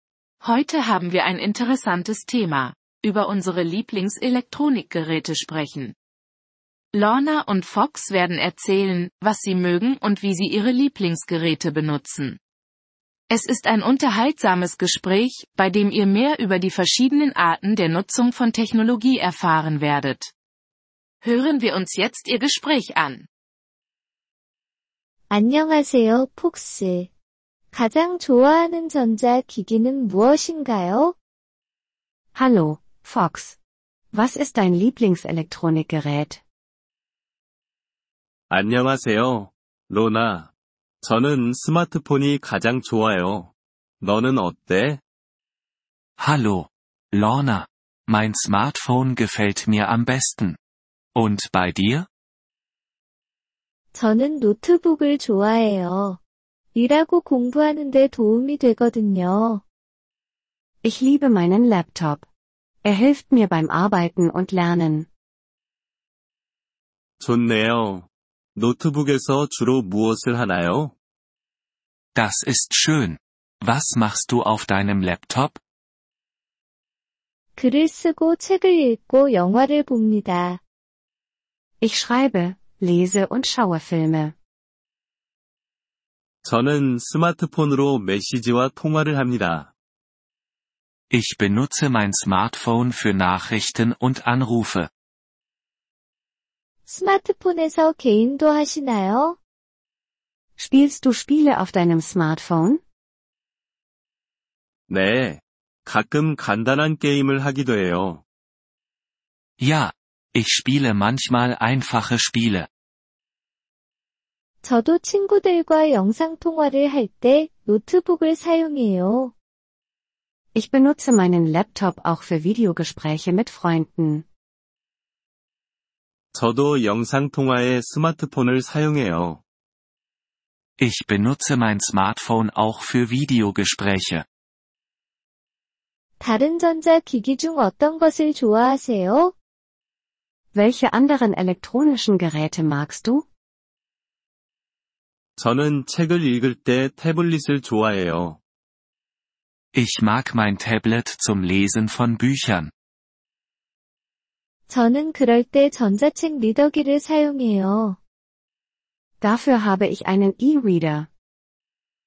Heute haben wir ein interessantes Thema. Über unsere Lieblingselektronikgeräte sprechen. Lorna und Fox werden erzählen, was sie mögen und wie sie ihre Lieblingsgeräte benutzen. Es ist ein unterhaltsames Gespräch, bei dem ihr mehr über die verschiedenen Arten der Nutzung von Technologie erfahren werdet. Hören wir uns jetzt ihr Gespräch an. 안녕하세요, 폭스. 가장 좋아하는 전자기기는 무엇인가요? Hallo, Fox. Was ist dein Lieblingselektronikgerät? 안녕하세요, 로나. 저는 스마트폰이 가장 좋아요. 너는 어때? Hallo, Lorna. Mein Smartphone gefällt mir am besten. Und bei dir? 저는 노트북을 좋아해요. 일하고 공부하는데 도움이 되거든요. Ich liebe meinen Laptop. Er hilft mir beim Arbeiten und Lernen. 좋네요. 노트북에서 주로 무엇을 하나요? Das ist schön. Was machst du auf deinem Laptop? 글을 쓰고 책을 읽고 영화를 봅니다. Ich schreibe, lese und schaue Filme. 저는 스마트폰으로 메시지와 통화를 합니다. Ich benutze mein Smartphone für Nachrichten und Anrufe. 스마트폰에서 개인도 하시나요? Spielst du Spiele auf deinem Smartphone? 네. 가끔 간단한 게임을 하기도 해요. Ja, ich spiele manchmal einfache Spiele. 저도 친구들과 영상통화를 할 때 노트북을 사용해요. Ich benutze meinen Laptop auch für Videogespräche mit Freunden. 저도 영상통화에 스마트폰을 사용해요. Ich benutze mein Smartphone auch für Videogespräche. 다른 전자기기 중 어떤 것을 좋아하세요? Welche anderen elektronischen Geräte magst du? 저는 책을 읽을 때 태블릿을 좋아해요. Ich mag mein Tablet zum Lesen von Büchern. 저는 그럴 때 전자책 리더기를 사용해요. Dafür habe ich einen E-Reader.